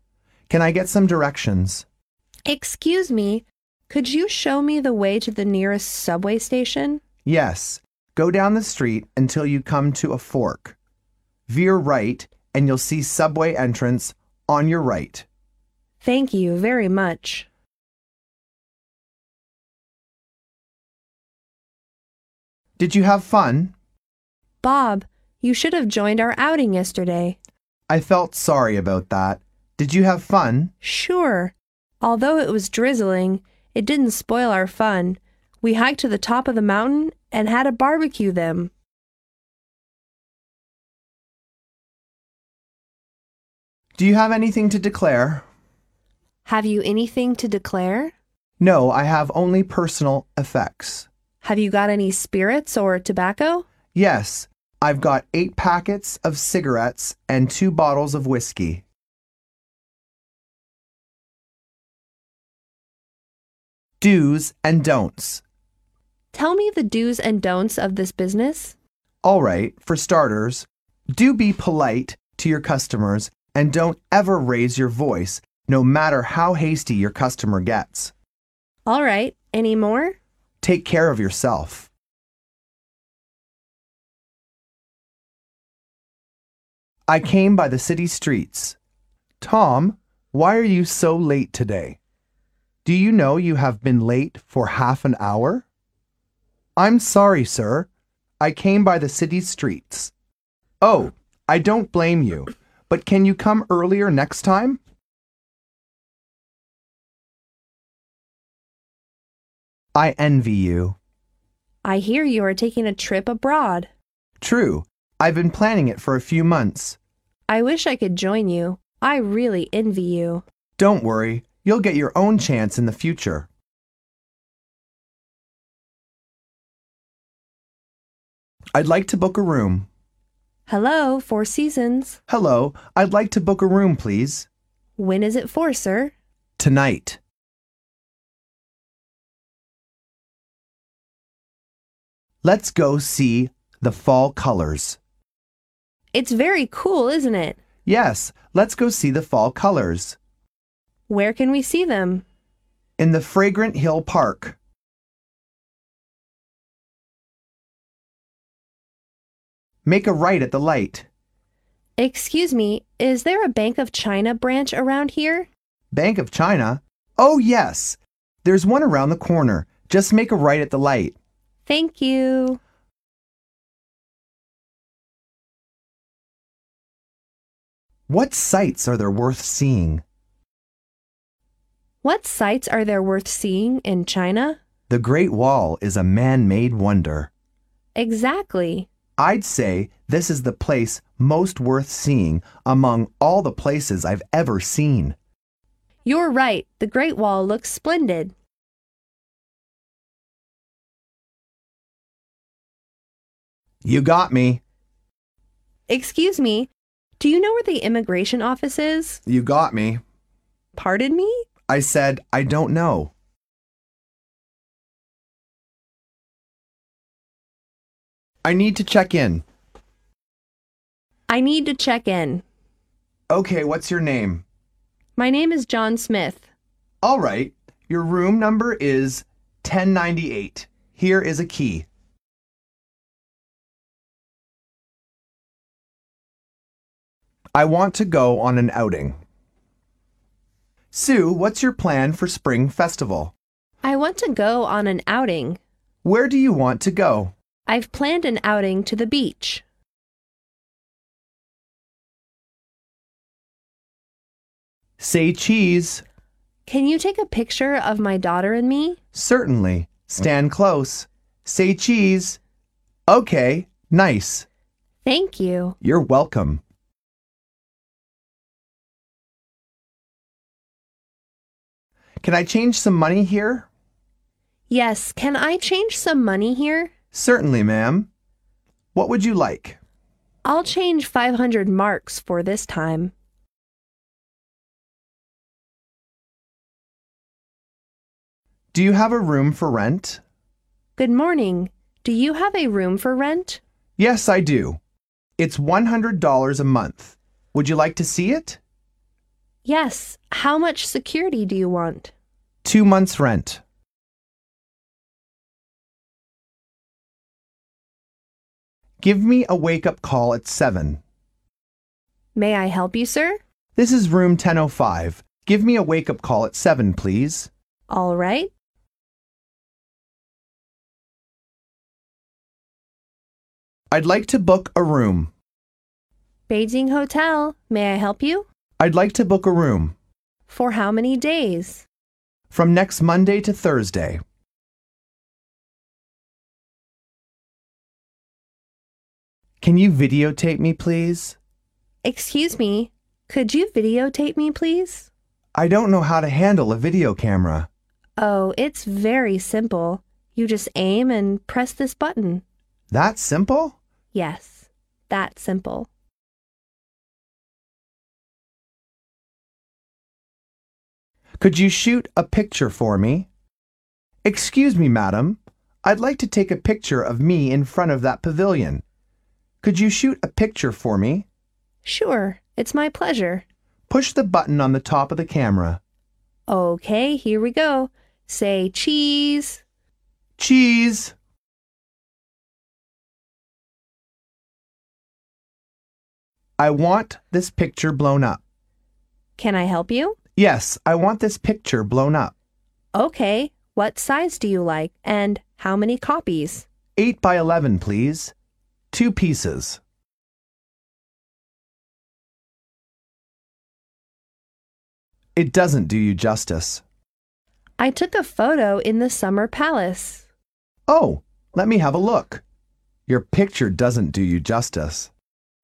Can I get some directions? Excuse me, could you show me the way to the nearest subway station? Yes. Go down the street until you come to a fork. Veer right and you'll see subway entrance on your right. Thank you very much. Did you have fun? Bob, you should have joined our outing yesterday. I felt sorry about that. Did you have fun? Sure. Although it was drizzling, it didn't spoil our fun. We hiked to the top of the mountain and had a barbecue then. Do you have anything to declare? Have you anything to declare? No, I have only personal effects. Have you got any spirits or tobacco? Yes, I've got eight packets of cigarettes and two bottles of whiskey. Do's and don'ts. Tell me the do's and don'ts of this business. All right, for starters, do be polite to your customers and don't ever raise your voice, no matter how hasty your customer gets. All right, any more? Take care of yourself. I came by the city streets. Tom, why are you so late today? Do you know you have been late for half an hour? I'm sorry, sir. I came by the city streets. Oh, I don't blame you, but can you come earlier next time? I envy you. I hear you are taking a trip abroad. True, I've been planning it for a few months. I wish I could join you. I really envy you. Don't worry, you'll get your own chance in the future. I'd like to book a room. Hello, Four Seasons. Hello, I'd like to book a room, please. When is it for, sir? Tonight. Let's go see the fall colors. It's very cool, isn't it? Yes, let's go see the fall colors Where can we see them? in the Fragrant Hill Park. Make a right at the light. Excuse me, is there a Bank of China branch around here? Bank of China? Oh, yes. There's one around the corner. Just make a right at the light. Thank you. What sights are there worth seeing? What sights are there worth seeing in China? The Great Wall is a man made wonder. Exactly. I'd say this is the place most worth seeing among all the places I've ever seen. You're right, the Great Wall looks splendid. You got me. Excuse me, do you know where the immigration office is? You got me. Pardon me? I said, I don't know. I need to check in. I need to check in. Okay, what's your name? My name is John Smith. All right, your room number is 1098. Here is a key. I want to go on an outing. Sue, what's your plan for Spring Festival? I want to go on an outing. Where do you want to go? I've planned an outing to the beach. Say cheese. Can you take a picture of my daughter and me? Certainly. Stand close. Say cheese. Okay, nice. Thank you. You're welcome. Can I change some money here? Yes, can I change some money here? Certainly, ma'am. What would you like? I'll change 500 marks for this time. Do you have a room for rent? Good morning. Do you have a room for rent? Yes, I do. It's $100 a month. Would you like to see it? Yes, how much security do you want? Two months' rent. Give me a wake up call at 7. May I help you, sir? This is room 1005. Give me a wake up call at 7, please. All right. I'd like to book a room. Beijing Hotel, may I help you? I'd like to book a room For how many days? from next Monday to Thursday. Can you videotape me, please? Excuse me, could you videotape me, please? I don't know how to handle a video camera. Oh, it's very simple. You just aim and press this button. That simple? Yes, that simple. Could you shoot a picture for me? Excuse me, madam. I'd like to take a picture of me in front of that pavilion. Could you shoot a picture for me? Sure, it's my pleasure. Push the button on the top of the camera. Okay, here we go. Say cheese. Cheese! I want this picture blown up. Can I help you? Yes, I want this picture blown up. Okay, what size do you like and how many copies? 8 by 11, please. Two pieces. It doesn't do you justice. I took a photo in the Summer Palace. Oh, let me have a look. Your picture doesn't do you justice.